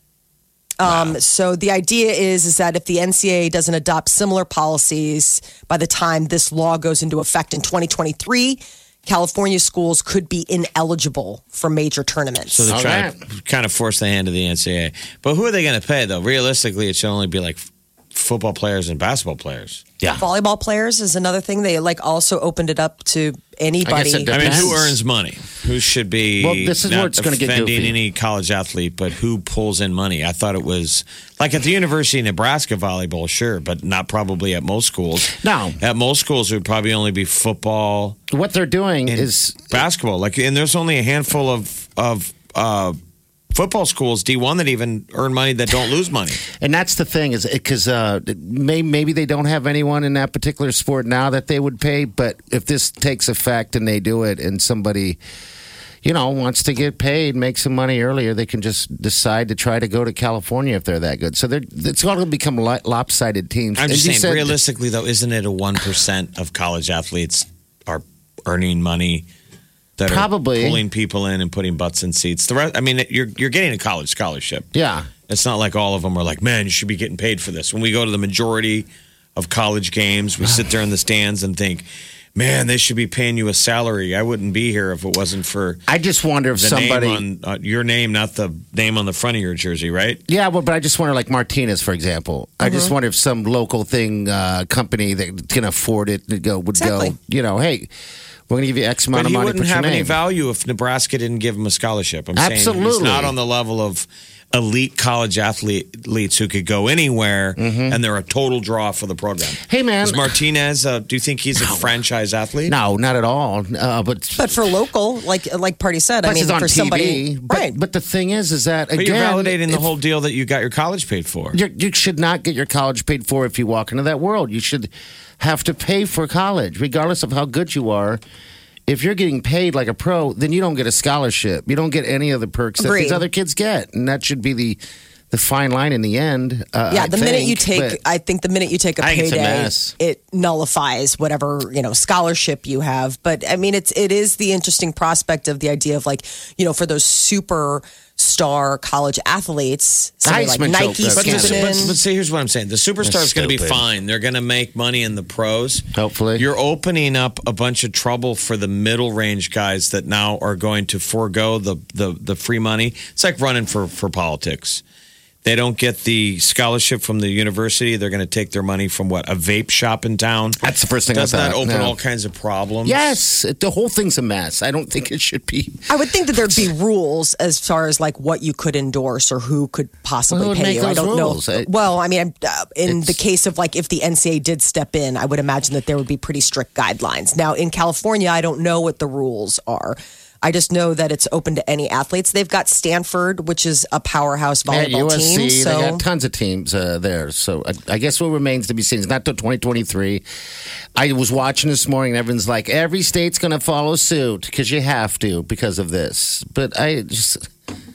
Um, So the idea is is that if the NCAA doesn't adopt similar policies by the time this law goes into effect in 2023, California schools could be ineligible for major tournaments. So they're All trying to kind of force the hand of the NCAA. But who are they going to pay though? Realistically, it should only be like f- football players and basketball players. Yeah. volleyball players is another thing. They like also opened it up to anybody. it I mean, who Depends. earns money? Who should be? Well, this is not where it's gonna get offending goofy. any college athlete, but who pulls in money? I thought it was like at the University of Nebraska volleyball, sure, but not probably at most schools. No. at most schools, it would probably only be football. What they're doing is basketball. Like, and there's only a handful of of uh, football schools D one that even earn money that don't lose money. And that's the thing is because uh, may, maybe they don't have anyone in that particular sport now that they would pay, but if this takes effect and they do it, and somebody, you know, wants to get paid, make some money earlier, they can just decide to try to go to California if they're that good. So they're, it's all going to become li- lopsided teams. I'm And just you saying, said- realistically though, isn't it a one percent of college athletes are earning money that Probably. are pulling people in and putting butts in seats? The rest, I mean, you're you're getting a college scholarship. Yeah. It's not like all of them are like, man, you should be getting paid for this. When we go to the majority of college games, we sit there in the stands and think, man, they should be paying you a salary. I wouldn't be here if it wasn't for I just wonder if the somebody. name on uh, your name, not the name on the front of your jersey, right? Yeah, well, but I just wonder, like Martinez, for example. I Mm-hmm. just wonder if some local thing uh, company that can afford it to go would Exactly. go. You know, hey, we're going to give you X amount But of he money. wouldn't put your have any name." value if Nebraska didn't give him a scholarship. I'm saying he's Absolutely. not on the level of elite college athlete- athletes who could go anywhere and they're a total draw for the program. Mm-hmm. Hey, man. Is Martinez, uh, do you think he's a franchise athlete? No, not at all. Uh, but but for local, like like Party said, I plus mean, it's on for TV. somebody, but, right? but the thing is, is that But again, you're validating the if- whole deal that you got your college paid for. you're- You should not get your college paid for if you walk into that world. You should have to pay for college, regardless of how good you are. if you're getting paid like a pro, then you don't get a scholarship. You don't get any of the perks that Agreed. these other kids get, and that should be the the fine line in the end. Uh, yeah, I the minute you think, take, I think the minute you take a I think it's a payday, mess. it nullifies whatever you know scholarship you have. But I mean, it's it is the interesting prospect of the idea of like you know for those super star college athletes, somebody like Heisman Nike Trophy. But, Scooping this- swooping but, in. but see, here's what I'm saying: the superstars going to be stupid. fine. They're going to make money in the pros. Hopefully. you're opening up a bunch of trouble for the middle range guys that now are going to forego the the, the free money. It's like running for for politics. They don't get the scholarship from the university. They're going to take their money from what a vape shop in town. That's the first thing I Doesn't that thought, open yeah. all kinds of problems? Yes, it- the whole thing's a mess. I don't think it should be. I would think that there'd be rules as far as like what you could endorse or who could possibly Well, who would pay you. make I those don't rules? know. I- well, I mean, uh, in the It's- case of like if the NCAA did step in, I would imagine that there would be pretty strict guidelines. Now in California, I don't know what the rules are. I just know that it's open to any athletes. They've got Stanford, which is a powerhouse At volleyball USC, team. they So got tons of teams uh, there. So I, I guess what remains to be seen is not till 2023. I was watching this morning, and everyone's like, every state's going to follow suit because you have to because of this. But I just.